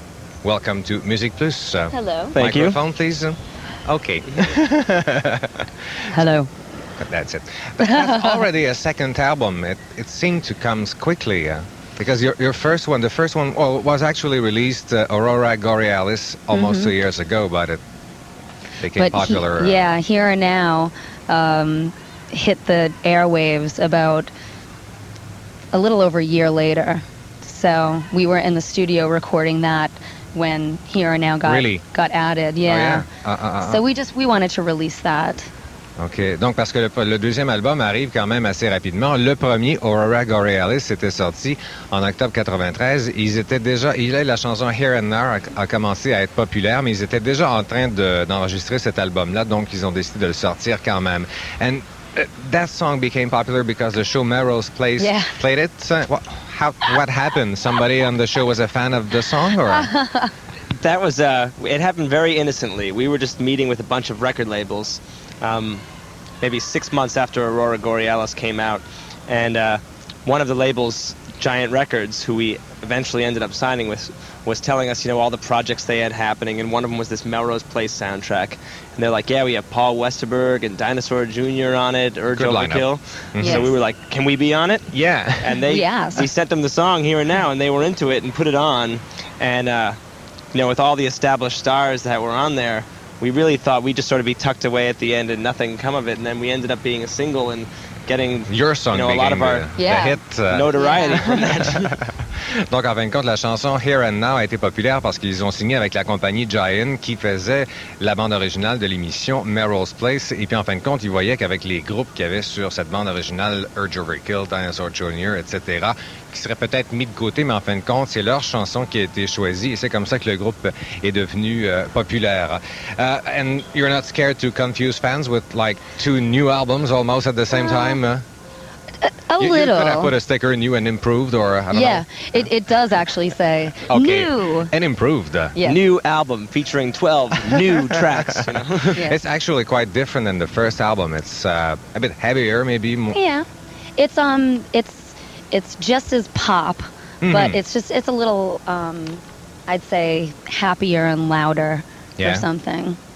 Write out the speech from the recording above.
Welcome to Music Plus. Hello. Thank you. Microphone, please. Okay. Hello. That's it. But that's already a second album. It, it seemed to come quickly. Uh, because your, your first one, the first one, well, was actually released uh, Aurora Borealis almost two years ago, but it became Mm-hmm. But popular. uh, yeah, here and now um, hit the airwaves about a little over a year later. So we were in the studio recording that when Here and Now got Really? got added. Oh, Yeah. yeah. Uh, uh, uh, So we just we wanted to release that. OK. Donc, parce que le, le deuxième album arrive quand même assez rapidement. Le premier, Aurora Borealis, était sorti en octobre 93. Ils étaient déjà... Il la chanson Here and Now a, a commencé à être populaire, mais ils étaient déjà en train de- d'enregistrer cet album-là, donc ils ont décidé de le sortir quand même. And uh, that song became popular because the show Melrose Place Yeah. played it. What, how, what happened? Somebody on the show was a fan of the song, or... That was, uh, it happened very innocently. We were just meeting with a bunch of record labels, um, maybe six months after Aurora Borealis came out. And uh, one of the labels, Giant Records, who we eventually ended up signing with, was telling us, you know, all the projects they had happening. And one of them was this Melrose Place soundtrack. And they're like, yeah, we have Paul Westerberg and Dinosaur Jr. on it, Urge Good lineup. Overkill. Mhm. Yes. So we were like, can we be on it? Yeah. and they We asked. we sent them the song here and now and they were into it and put it on and uh, you know with all the established stars that were on there we really thought we'd just sort of be tucked away at the end and nothing come of it and then we ended up being a single and getting Your song you know, a lot of our the, the hit. uh, notoriety Yeah. from that Donc, en fin de compte, la chanson Here and Now a été populaire parce qu'ils ont signé avec la compagnie Giant qui faisait la bande originale de l'émission Melrose Place. Et puis, en fin de compte, ils voyaient qu'avec les groupes qu'il y avait sur cette bande originale, Urge Overkill, Dinosaur Jr., etc., qui seraient peut-être mis de côté, mais en fin de compte, c'est leur chanson qui a été choisie. Et c'est comme ça que le groupe est devenu euh, populaire. Uh, and you're not scared to confuse fans with, like, two new albums almost at the same time? uh? A You- you little. could have put a sticker in new and improved, or I don't yeah, know. it, it does actually say Okay. new. And improved. uh. Yeah. new album featuring 12 new tracks you know? Yeah. It's actually quite different than the first album. It's uh, a bit heavier, maybe. More. Yeah, it's um, it's it's just as pop, but Mhm. it's just it's a little um, I'd say happier and louder Yeah. or something.